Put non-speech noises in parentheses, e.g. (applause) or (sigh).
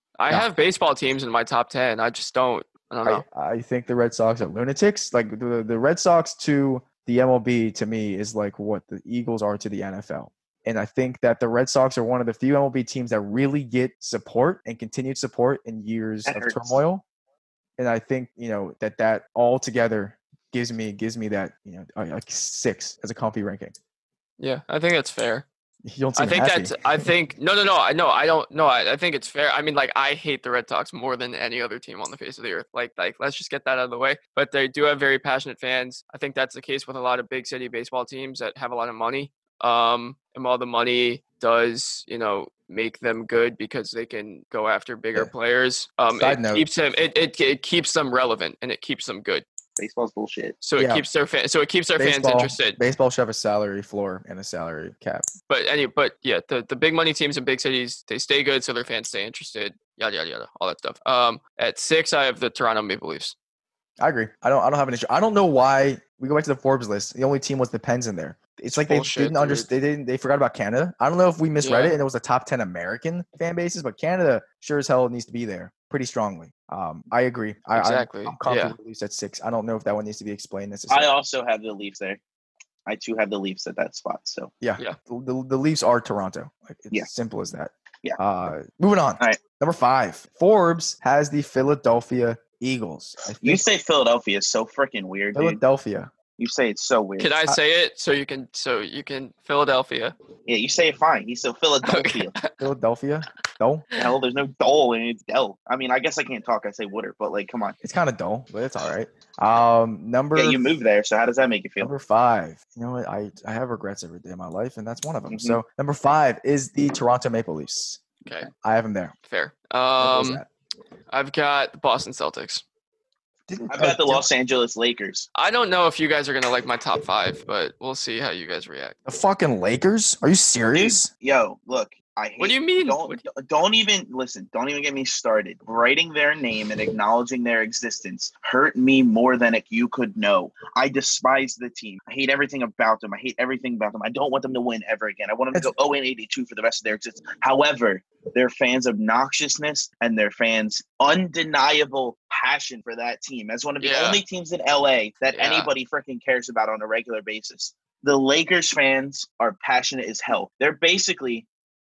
I No. have baseball teams in my top ten. I just don't. I don't know. I, I think the Red Sox are lunatics. Like the, the Red Sox to the MLB to me is like what the Eagles are to the NFL. And I think that the Red Sox are one of the few MLB teams that really get support and continued support in years That of hurts. turmoil. And I think, you know, that that all together gives me gives me that, you know, uh, like six as a comfy ranking. yeah, I think that's fair. You don't I seem think happy. that's. (laughs) I think no, no, no. I no. I don't. No, I, I think it's fair. I mean, like I hate the Red Sox more than any other team on the face of the earth. Like, like let's just get that out of the way. But they do have very passionate fans. I think that's the case with a lot of big city baseball teams that have a lot of money. Um, and while the money does, you know, make them good because they can go after bigger Yeah. players, um, Side it note. keeps them. It, it it keeps them relevant and it keeps them good. Baseball's bullshit. So it Yeah. keeps their fan. So it keeps their fans Baseball- interested. Baseball should have a salary floor and a salary cap. But any, but yeah, the, the big money teams in big cities they stay good, so their fans stay interested. yada yada yada, all that stuff. Um, at six, I have the Toronto Maple Leafs. I agree. I don't. I don't have an issue. I don't know why we go back to the Forbes list. The only team was the Pens in there. It's like they Bullshit, didn't understand. dude. They didn't. They forgot about Canada. I don't know if we misread Yeah. it and it was the top ten American fan bases, but Canada sure as hell needs to be there pretty strongly. Um, I agree. I, Exactly. I, I'm yeah. comfortable with the Leafs at six. I don't know if that one needs to be explained necessarily. I also have the Leafs there. I too have the Leafs at that spot. So the, the, the Leafs are Toronto. Like, it's Yeah. as simple as that. Yeah. Uh, moving on. All right. Number five. Forbes has the Philadelphia Eagles. I you think say Philadelphia is so freaking weird, dude. Philadelphia. You say it's so weird. Can I say it so you can so you can Philadelphia? Yeah, you say it fine. He's so (laughs) Philadelphia. Philadelphia. No, Hell, there's no Dole and it's Dell. I mean, I guess I can't talk. I say Wooder, but like, come on. it's kind of dull, but it's all right. Um, number Yeah, you moved there, so how does that make you feel? Number five. You know what? I, I have regrets every day of my life, and that's one of them. Mhm. So number five is the Toronto Maple Leafs. Okay, I have them there. fair. What was Um, that? I've got the Boston Celtics. Didn't, I uh, bet the did- Los Angeles Lakers. I don't know if you guys are gonna like my top five, but we'll see how you guys react. the fucking Lakers? Are you serious? Yo, look, I hate. What do you mean? Don't What- don't even listen. Don't even get me started. Writing their name and acknowledging their existence hurt me more than if you could know. I despise the team. I hate everything about them. I hate everything about them. I don't want them to win ever again. I want them to go 0 and 82 for the rest of their existence. However, their fans' obnoxiousness and their fans' undeniable passion for that team as one of the Yeah. only teams in LA that Yeah. anybody freaking cares about on a regular basis. The Lakers fans are passionate as hell. They're basically